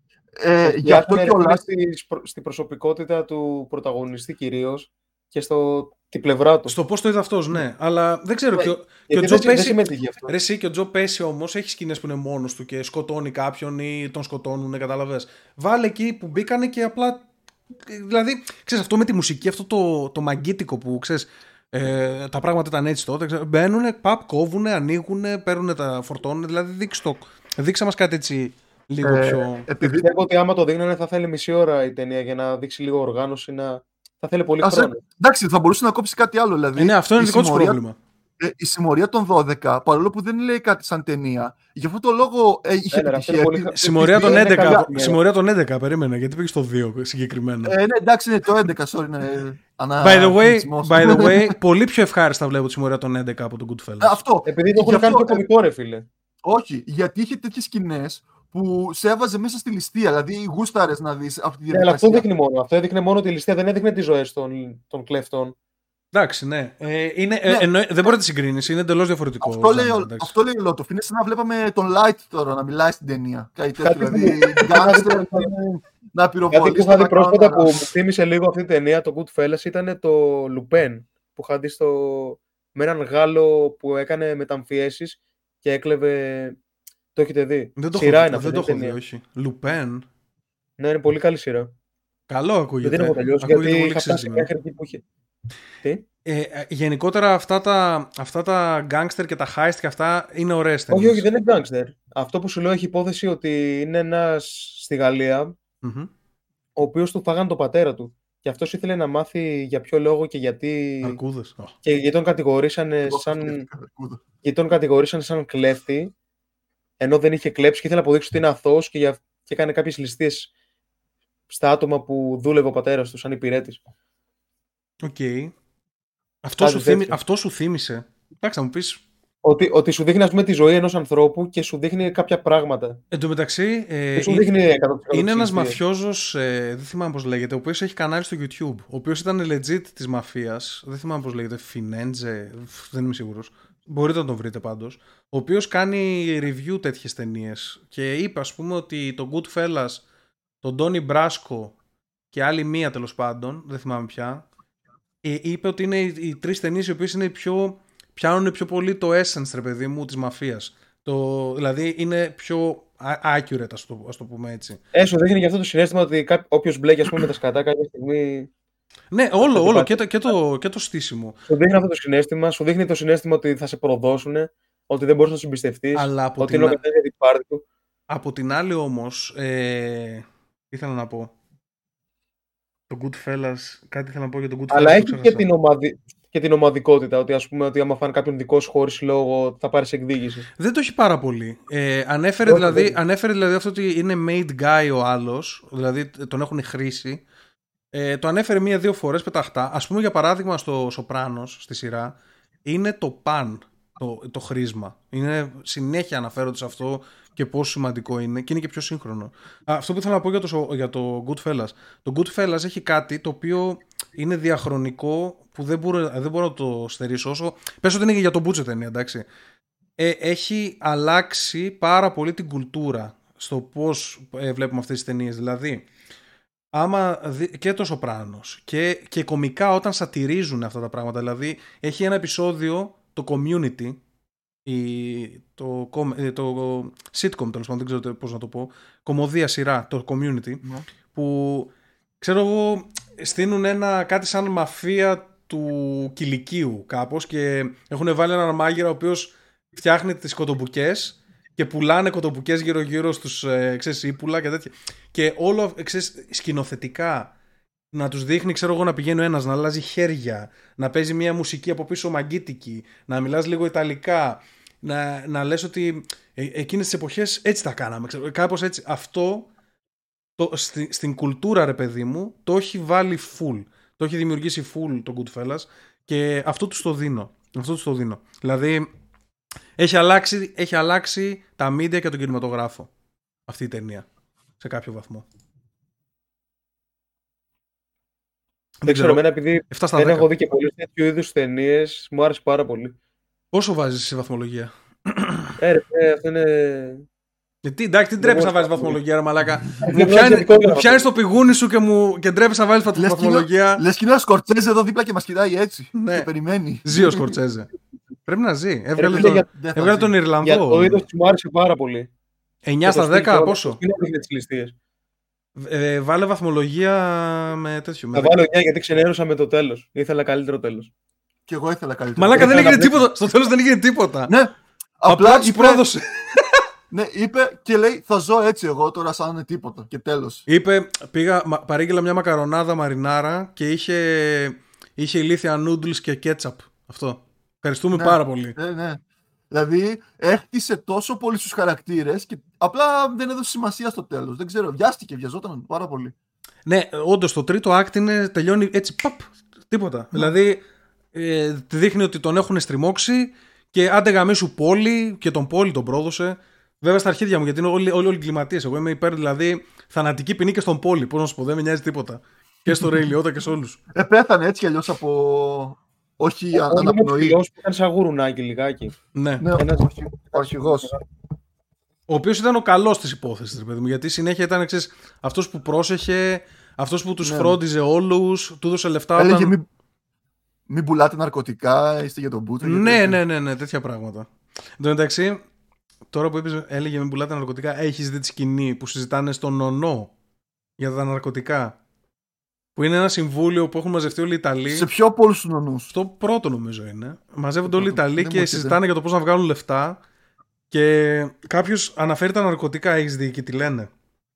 Ε, γι' αυτό Εστιάσανε, και όλα. ρε φίλε, στη, σπρο- στην προσωπικότητα του πρωταγωνιστή κυρίως και στο την πλευρά του. Στο πώς το είδε αυτός, ναι. Αλλά δεν ξέρω. Ναι, Και ο, και ο Γιατί Τζο δεν, δεν Πέση. συμμετείχε αυτό. Ρε, εσύ και ο Τζο Πέση όμως έχει σκηνές που είναι μόνος του και σκοτώνει κάποιον ή τον σκοτώνουν, κατάλαβες. Βάλε εκεί που μπήκανε και απλά. Δηλαδή, ξέρεις αυτό με τη μουσική, αυτό το, το μαγκίτικο που ξέρεις. Ε, τα πράγματα ήταν έτσι τότε. Ξέρεις, μπαίνουν, παπ, κόβουν, ανοίγουν, παίρνουν τα φορτώνουν. Δηλαδή, δείξε, το, δείξε μας κάτι έτσι λίγο Ε, πιο. επειδή, Πιστεύω ότι άμα το δείχνανε θα θέλει μισή ώρα η ταινία για να δείξει λίγο οργάνωση. Να... Θα θέλει πολύ Ας, χρόνο. εντάξει, θα μπορούσε να κόψει κάτι άλλο. Δηλαδή, Ε, ναι, αυτό είναι η δικό τους συμμορία- πρόβλημα. ε, η συμμορία των 12, παρόλο που δεν λέει κάτι σαν ταινία, γι' αυτό το λόγο ε, είχε Έλα, επιτυχία. αυτό είναι πολύ Επει- κα- Συμμορία των είναι 11. καλά. Συμμορία των 11, περίμενα. Γιατί πήγε στο 2 συγκεκριμένα. Ε, ναι, εντάξει, είναι το 11, sorry. Ναι, ανα- By the way, συνηθισμός. by the way πολύ πιο ευχάριστα βλέπω τη συμμορία των 11 από τον Goodfellas. Ε, αυτό. Επειδή το Γι' έχουν κάνει αυτό, πιο κωμικό, ρε φίλε. Όχι, γιατί είχε τέτοιες σκηνές που σε έβαζε μέσα στη ληστεία. Δηλαδή, γούσταρες να δεις αυτή τη Ναι, αλλά αυτό διαδικασία. δείχνει μόνο. Αυτό έδειχνε μόνο τη ληστεία, δεν έδειχνε τις ζωές των, των κλέφτων. Εντάξει, ναι. Ε, είναι, ε, Ναι. εννοεί- δεν μπορεί να τη συγκρίνεις. Είναι εντελώς διαφορετικό. Αυτό λέει, genre, ο- εντάξει. αυτό λέει ο Λότοφ. Είναι σαν να βλέπαμε τον Light τώρα να μιλάει στην ταινία. Κάτι τέτοιο. Κάτι δηλαδή, που- γκάνγκστερ να Κάτι πυροβολεί. που είχα δει πρόσφατα που μου θύμισε λίγο αυτή την ταινία, το Goodfellas, ήταν το Lupin που είχα δει στο... με έναν Γάλλο που έκανε μεταμφιέσεις και έκλεβε. Το έχετε δει; Δεν το σειρά έχω, είναι δεν αυτή το η έχω δει, ταινία. όχι. Λουπέν. Ναι, είναι πολύ καλή σειρά. Καλό Δεν ακούγεται. την έχω τελειώσει Ακούγεται γιατί πολύ είχα φτάσει ξύζινο. μέχρι εκεί που είχε. Τι; Ε, ε, γενικότερα αυτά τα, αυτά τα gangster και τα heist και αυτά είναι ωραίες ταινίες. Όχι, όχι, δεν είναι gangster. Αυτό που σου λέω έχει υπόθεση ότι είναι ένας στη Γαλλία Μμμ. ο οποίος του φάγαν τον πατέρα του. Και αυτός ήθελε να μάθει για ποιο λόγο και γιατί. Αρκούδες. Ω. Και γιατί τον κατηγορήσανε σαν. γιατί τον κατηγορήσαν σαν κλέφτη, ενώ δεν είχε κλέψει και ήθελε να αποδείξει ότι είναι αθώος και, για... και έκανε κάποιες ληστείες στα άτομα που δούλευε ο πατέρας του σαν υπηρέτης. Οκ. Αυτό, Κάτι σου θύμι... τέτοιο. αυτό σου θύμισε. Εντάξει, θα μου πεις. Ότι, ότι σου δείχνει ας πούμε τη ζωή ενός ανθρώπου και σου δείχνει κάποια πράγματα. Εν τω μεταξύ, ε, Δεν σου ε, δείχνει 100% είναι ένας ψυχή. μαφιόζος, ε, δεν θυμάμαι πώς λέγεται, ο οποίος έχει κανάλι στο YouTube, ο οποίος ήταν legit της μαφίας, δεν θυμάμαι πώς λέγεται, Φινέντζε, δεν είμαι σίγουρος. Μπορείτε να τον βρείτε πάντως. Ο οποίος κάνει review τέτοιες ταινίες. και είπε ας πούμε ότι το Goodfellas, τον Τόνι Μπράσκο και άλλη μία τέλος πάντων, δεν θυμάμαι πια, ε, είπε ότι είναι οι, οι τρεις ταινίες οι οποίες είναι οι πιο, πιάνουν πιο πολύ το essence, ρε παιδί μου, της μαφίας. Το, δηλαδή είναι πιο a- accurate, ας το, ας το πούμε έτσι. Ε, σου δείχνει και αυτό το συνέστημα ότι κάπο... όποιος μπλέκει ας πούμε με τα σκατά κάποια στιγμή Ναι, όλο, Αυτό όλο υπάρχει. και το, και, το, και το στήσιμο. σου δείχνει αυτό το συνέστημα, σου δείχνει το συνέστημα ότι θα σε προδώσουν, ότι δεν μπορείς να του εμπιστευτείς, Αλλά από ότι την, είναι ο α- καθένας για την πάρτη του. από την άλλη όμως, ε, τι ήθελα να πω; Το Goodfellas, κάτι ήθελα να πω για το Goodfellas. Αλλά το έχει και ξέχασα. την, ομαδι... και την ομαδικότητα, ότι ας πούμε ότι άμα φάνε κάποιον δικό σου χωρίς λόγο θα πάρεις εκδίκηση. Δεν το έχει πάρα πολύ. Ε, ανέφερε, Όχι, δηλαδή, δεν. ανέφερε δηλαδή αυτό ότι είναι made guy ο άλλος, δηλαδή τον έχουν χρήσει. Ε, το ανέφερε μία-δύο φορές πεταχτά. Ας πούμε για παράδειγμα στο Σοπράνος, στη σειρά, είναι το παν το, το χρήσμα. Είναι συνέχεια αναφέρονται σε αυτό και πόσο σημαντικό είναι και είναι και πιο σύγχρονο. Α, αυτό που ήθελα να πω για το, σο- για το Goodfellas. Το Goodfellas έχει κάτι το οποίο είναι διαχρονικό που δεν μπορώ, δεν μπορώ να το στερήσω όσο... Πες ότι είναι και για τον Μπούτσε ταινία, εντάξει. Ε, έχει αλλάξει πάρα πολύ την κουλτούρα στο πώς ε, βλέπουμε αυτές τις ταινίες. Δηλαδή, άμα δει- και το Σοπράνος και, και κομικά όταν σατυρίζουν αυτά τα πράγματα. Δηλαδή, έχει ένα επεισόδιο, το Community, η, το, κομ- ε, το sitcom τέλος πάντων, δεν ξέρω πώς να το πω, κομμωδία σειρά, το Community, Ναι. που ξέρω εγώ στείλουν ένα κάτι σαν μαφία του κηλικίου κάπως και έχουν βάλει έναν μάγειρα ο οποίος φτιάχνει τις κοτομπουκές και πουλάνε κοτομπουκές γύρω γύρω στους ε, ξέρεις, ύπουλα και τέτοια και όλο ε, ξέρεις, σκηνοθετικά να τους δείχνει ξέρω εγώ να πηγαίνει ο ένας να αλλάζει χέρια να παίζει μια μουσική από πίσω μαγκίτικη να μιλάς λίγο ιταλικά να, να λες ότι ε, εκείνες τις εποχές έτσι τα κάναμε ξέρω, κάπως έτσι. Αυτό το, στη- στην κουλτούρα ρε παιδί μου το έχει βάλει full. Το έχει δημιουργήσει full το Goodfellas και αυτό τους το δίνω. Αυτό τους το δίνω. Δηλαδή έχει αλλάξει, έχει αλλάξει τα media και τον κινηματογράφο αυτή η ταινία σε κάποιο βαθμό Δεν ξέρω, εμένα επειδή 7 στα δεν 10 έχω δει και πολλές τέτοιου είδους ταινίες, μου άρεσε πάρα πολύ. πόσο βάζεις σε βαθμολογία; Ε, ρε, ε, αυτό είναι... γιατί εντάξει τι τρέπεις να μπορώ βάλεις να βαθμολογία ρε μαλάκα μου Δεν πιάνει- βάζω δικό μου μου πιάνεις το πηγούνι σου και, μου, και ντρέπεις να βάλεις Λες και είναι- βαθμολογία Λες και είναι ο Σκορτσέζε εδώ δίπλα και μας κοιτάει έτσι. Ναι. Και περιμένει. ζει ο Σκορτσέζε πρέπει να ζει έβγαλε φίλε, τον, για- Δεν θα έβγαλε ζει. τον Για Ιρλανδό το είδος μου άρεσε πάρα πολύ. 9 Και στα το στυλ 10 και όλα. πόσο; Είναι δείχνει τις ληστείες. Ε, βάλε βαθμολογία με τέτοιο. Με Θα βάλω 9 γιατί ξενέρωσα με το τέλος. Ήθελα καλύτερο τέλος. Και εγώ ήθελα καλύτερα. Μαλάκα δεν Ήθελα έγινε να τίποτα. Στο τέλος δεν έγινε τίποτα. Ναι. Απλά Απλά τους είπε, πρόδωσε. ναι, είπε και λέει θα ζω έτσι εγώ τώρα σαν είναι τίποτα. Και τέλος. Είπε, πήγα, μα- παρήγγειλα μια μακαρονάδα μαρινάρα και είχε, είχε ηλίθια noodles και ketchup. Αυτό. Ευχαριστούμε Ναι. πάρα πολύ. Ναι, ναι. Δηλαδή έκτισε τόσο πολύ στους χαρακτήρες και απλά δεν έδωσε σημασία στο τέλος. Δεν ξέρω, βιάστηκε, βιαζόταν πάρα πολύ. Ναι, όντως το τρίτο act είναι, τελειώνει έτσι, παπ, τίποτα. Δηλαδή, ε, δείχνει ότι τον έχουν στριμώξει και άντε γαμίσου πόλη και τον πόλη τον πρόδωσε. Βέβαια στα αρχίδια μου, γιατί είναι όλοι, όλοι, όλοι εγκληματίες. Εγώ είμαι υπέρ, δηλαδή, θανατική ποινή και στον πόλη. Πώς να σου πω, δεν με νοιάζει τίποτα. Και στο Ρέι Λιώτα και σε όλους. Ε, πέθανε έτσι κι αλλιώς από... Όχι Ο αναπνοή. φίλος που ήταν σαν γουρουνάκι λιγάκι. Ναι. Ναι, Ένας- ο αρχηγός. Ο οποίος ήταν ο καλός της υπόθεσης, ρε παιδί μου. Γιατί συνέχεια ήταν εξής, αυτός που πρόσεχε, αυτός που τους Ναι. φρόντιζε όλους, του έδωσε λεφτά. Έλεγε όταν- μην, μην πουλάτε ναρκωτικά, είστε για τον μπούτσο. και Ναι, τέτοια. ναι, ναι, ναι, τέτοια πράγματα. Εν τω μεταξύ, τώρα που είπες, έλεγε μην πουλάτε ναρκωτικά, έχεις δει τη σκηνή που συζητάνε στον νονό για τα ναρκωτικά; Που είναι ένα συμβούλιο που έχουν μαζευτεί όλοι οι Ιταλοί. Σε πιο πολλούς νονούς. Στο πρώτο νομίζω είναι. Μαζεύονται όλοι οι πρώτο. Ιταλοί Δεν μου και έρχεται. συζητάνε για το πώς να βγάλουν λεφτά. Και κάποιος αναφέρει τα ναρκωτικά, έχεις δει και τι λένε.